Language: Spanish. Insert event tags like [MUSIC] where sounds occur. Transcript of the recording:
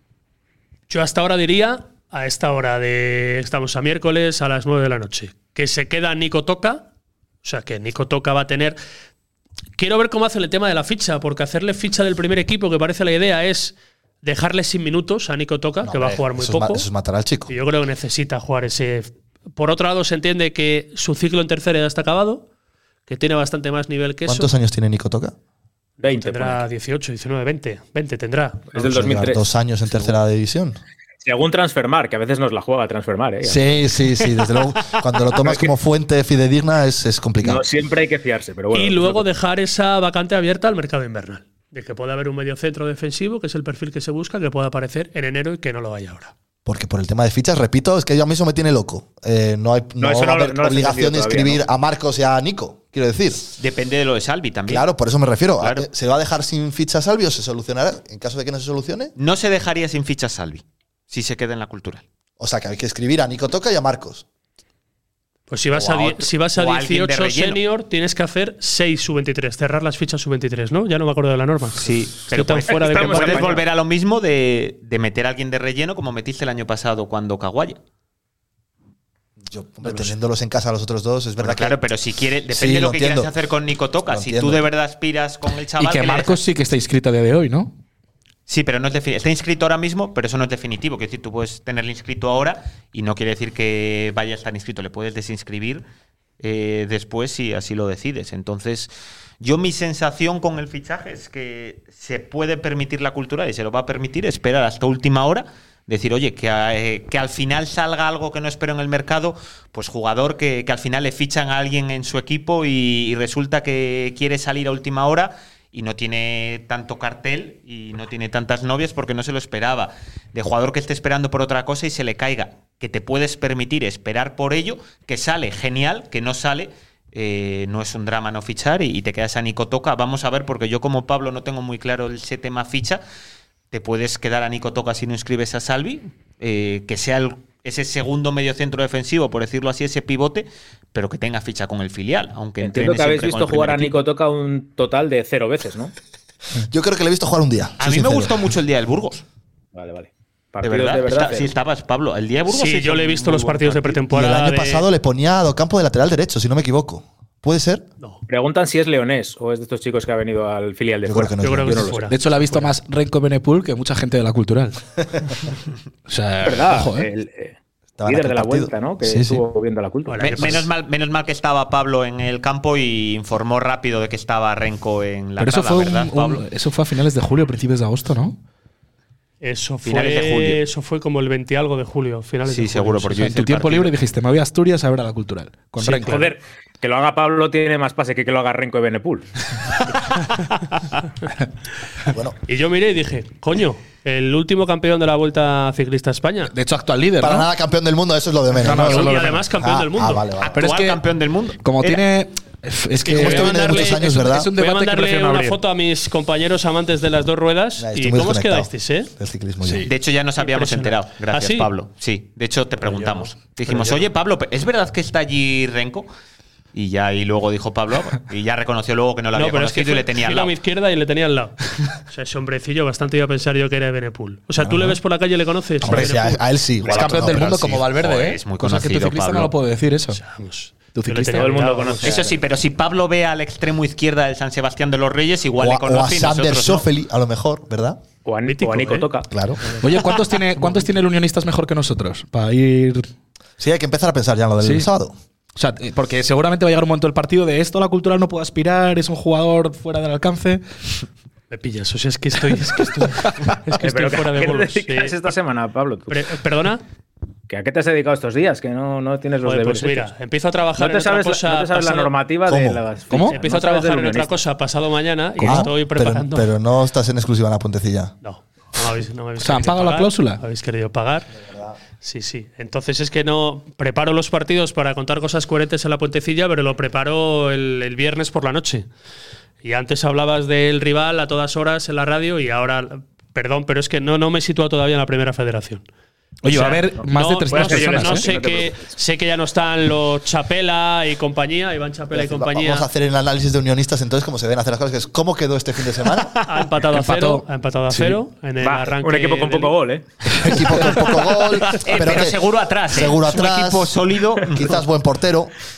Yo hasta ahora diría, a esta hora de. Estamos a miércoles a las 9 de la noche, que se queda Nico Toca. O sea, que Nico Toca va a tener. Quiero ver cómo hace el tema de la ficha, porque hacerle ficha del primer equipo, que parece la idea, es dejarle sin minutos a Nico Toca, que va a Eh, jugar muy eso es ma- poco. eso es matar al chico. Y yo creo que necesita jugar ese. Por otro lado, se entiende que su ciclo en tercera ya está acabado, que tiene bastante más nivel que ¿Cuántos eso. años tiene Nico Toca? 20. pone Tendrá aquí. 18, 19, 20. 20 tendrá. Es del Llevar 2003. Dos años en tercera división. Según Transfermar, que a veces nos la juega Transfermar. ¿eh? Sí, sí, sí. Desde luego, cuando lo tomas como fuente fidedigna es, es complicado. No siempre hay que fiarse, pero bueno. y es lo luego que- dejar esa vacante abierta al mercado invernal. De que pueda haber un mediocentro defensivo, que es el perfil que se busca, que pueda aparecer en enero y que no lo haya ahora. Porque por el tema de fichas, repito, es que yo a mí eso me tiene loco. Eh, no hay no eso va no a lo- haber no lo has obligación de entendido todavía, escribir a Marcos y a Nico, quiero decir. Depende de lo de Salvi también. Claro, por eso me refiero. Claro. ¿A- ¿Se va a dejar sin ficha Salvi o se solucionará? En caso de que no se solucione. No se dejaría sin ficha Salvi si se queda en la cultural. O sea, que hay que escribir a Nico Toca y a Marcos. Pues si vas, O a, a die- otro- si vas a o a alguien de 18 relleno. senior, tienes que hacer 6 sub-23, cerrar las fichas sub-23, ¿no? Ya no me acuerdo de la norma. Sí, pero tan puedes, fuera de pero combate. puedes volver a lo mismo de, de meter a alguien de relleno como metiste el año pasado cuando Caguaya. Yo, hombre, teniéndolos en casa a los otros dos, es verdad que. Claro, pero si quiere, depende Sí, de lo lo, que entiendo. quieras hacer con Nico Toca. Lo si entiendo. tú de verdad aspiras con el chaval. y que le dejas- Marcos sí que está inscrita a día de hoy, ¿no? Sí, pero no es defini- Está inscrito ahora mismo, pero eso no es definitivo. Quiero decir, tú puedes tenerle inscrito ahora y no quiere decir que vaya a estar inscrito. Le puedes desinscribir eh, después si así lo decides. Entonces, yo mi sensación con el fichaje es que se puede permitir la cultura y se lo va a permitir esperar hasta última hora. Decir, oye, que, a- eh, que al final salga algo que no espero en el mercado, pues jugador que, que al final le fichan a alguien en su equipo y, y resulta que quiere salir a última hora y no tiene tanto cartel y no tiene tantas novias porque no se lo esperaba. De jugador que esté esperando por otra cosa y se le caiga, que te puedes permitir esperar por ello, que sale, genial, que no sale, eh, no es un drama no fichar y, y te quedas a Nico Toca. Vamos a ver, porque yo como Pablo no tengo muy claro ese tema ficha, te puedes quedar a Nico Toca si no inscribes a Salvi, eh, que sea el- ese segundo mediocentro defensivo, por decirlo así, ese pivote, pero que tenga ficha con el filial, aunque Entiendo entrene que habéis siempre con visto el primer jugar a equipo. Nico Toca un total de cero veces, ¿no? Yo creo que le he visto jugar un día. A mí soy me sincero. gustó mucho el día del Burgos. Vale, vale. De Partidos verdad, de verdad. Está- sí cero. estabas, Pablo. El día de Burgos. Sí, hizo yo le he un visto muy los buen partidos de partido. Y el pretemporada. año de- pasado le ponía a Docampo de lateral derecho, si no me equivoco. ¿Puede ser? No, Preguntan si es leonés o es de estos chicos que ha venido al filial de Yo fuera. creo que no. yo creo que yo es lo fuera. De hecho, la ha [LAUGHS] visto más Renko Benepul que mucha gente de la cultural. o sea, Es verdad. ojo, ¿eh? el- eh, Estaba en líder aquel de la partido. vuelta, ¿no? Que Sí, sí. estuvo viendo la culpa. Bueno, Me- ¿qué pasa? menos, mal, menos mal que estaba Pablo en el campo y informó rápido de que estaba Renko en la Pero eso grada, fue, un- ¿verdad, un- Pablo? eso fue a finales de julio, principios de agosto, ¿no? Eso fue, Finales de julio. eso fue como el 20 algo de julio, finales Sí, de julio. seguro, porque O sea, en hice tu el tiempo partido. libre dijiste, me voy a Asturias a ver a la cultural. Con Sí, Renko. Joder, que lo haga Pablo tiene más pase que que lo haga Renko de Benepul. Bueno, Y yo miré y dije, coño, el último campeón de la Vuelta Ciclista a España. De hecho, actual líder. para ¿no? nada campeón del mundo, eso es lo de menos. No, no, eso es lo y de además campeón Ah, del mundo. ah, vale, vale. Pero Pero es que- campeón del mundo. Como Era- tiene. Es que. Voy a Como esto viene de mandarle- muchos años, es un- ¿verdad? es un Voy a debate que mandarle prefiero no una abrir. foto a mis compañeros amantes de las dos ruedas. Nah, estoy ¿Y muy cómo os desconectado quedasteis, eh? del ciclismo yo. De hecho, ya nos habíamos Impresionante. enterado. Gracias, ¿Ah, sí? Pablo. Sí, de hecho, te preguntamos. Dijimos, pero yo oye, Pablo, ¿es verdad que está allí Renko? Y ya, y luego dijo Pablo, y ya reconoció luego que no la había conocido y fue- le tenía al giro a lado. mi izquierda y le tenía al lado. O sea, ese hombrecillo bastante iba a pensar yo que era de Benepul. O sea, tú le ves por la calle y le conoces. Hombre, sí, a, a él sí. Es igual a campeón otro no, del pero mundo él sí. como Valverde, Joder, ¿eh? es muy Cosa que tu conocido, ciclista Pablo. no lo puedo decir eso. Vamos. Tu Yo le ciclista. tenía Todo el mundo olvidado, conoce. vamos. Eso sí, pero si Pablo ve al extremo izquierda del San Sebastián de los Reyes, igual O a, le conoce. o a y Sander nosotros no. Schofeli, a lo mejor, ¿verdad? O a, Ni- Mítico, o a Nico ¿eh? Toca. Claro. Oye, [LAUGHS] ¿cuántos tiene, ¿cuántos tiene el Unionistas mejor que nosotros? Para ir. Sí, hay que empezar a pensar ya en lo del Sí. sábado. O sea, eh, porque seguramente va a llegar un momento del partido de esto, la cultural no puede aspirar, es un jugador fuera del alcance. Me pillas. O sea, es que estoy, es que estoy, es que Eh, estoy ¿qué- fuera de ¿Qué te bolos. dedicas Sí. esta semana, Pablo? tú? Pre- ¿Perdona? ¿Que ¿A qué te has dedicado estos días? Que no, no tienes los Joder, deberes. pues mira, hechos. empiezo a no trabajar te en otra sabes, la- no cosa. te sabes la pasado- normativa de ¿Cómo? las ¿Cómo? fichas, Empiezo no sabes del a trabajar en otra unionista. cosa pasado mañana y Ah, estoy pero- preparando. Pero, no estás en exclusiva en la puentecilla. No, no me habéis, no me habéis O sea, querido ¿paga la pagar, cláusula? Habéis querido pagar. Sí, sí. Entonces es que no preparo los partidos para contar cosas coherentes en la puentecilla, pero lo preparo el, el viernes por la noche. Y antes hablabas del rival a todas horas en la radio y ahora, perdón, pero es que no, no me sitúo todavía en la primera federación. Oye, O va a sea, haber más de no, 300 bueno, pues, personas. No ¿eh? sé, No te que, sé que ya no están los Chapela y compañía, Iván Chapela y compañía. Vamos a hacer el análisis de unionistas entonces, como se ven hacer las cosas, que es cómo quedó este fin [LAUGHS] de semana. Ha empatado a Empató. cero, ha empatado a Sí. cero en el Va, arranque. un equipo con del- poco gol, ¿eh? equipo con poco gol. Eh, pero que- seguro atrás, ¿eh? Seguro Es un atrás. equipo sólido. Quizás buen portero.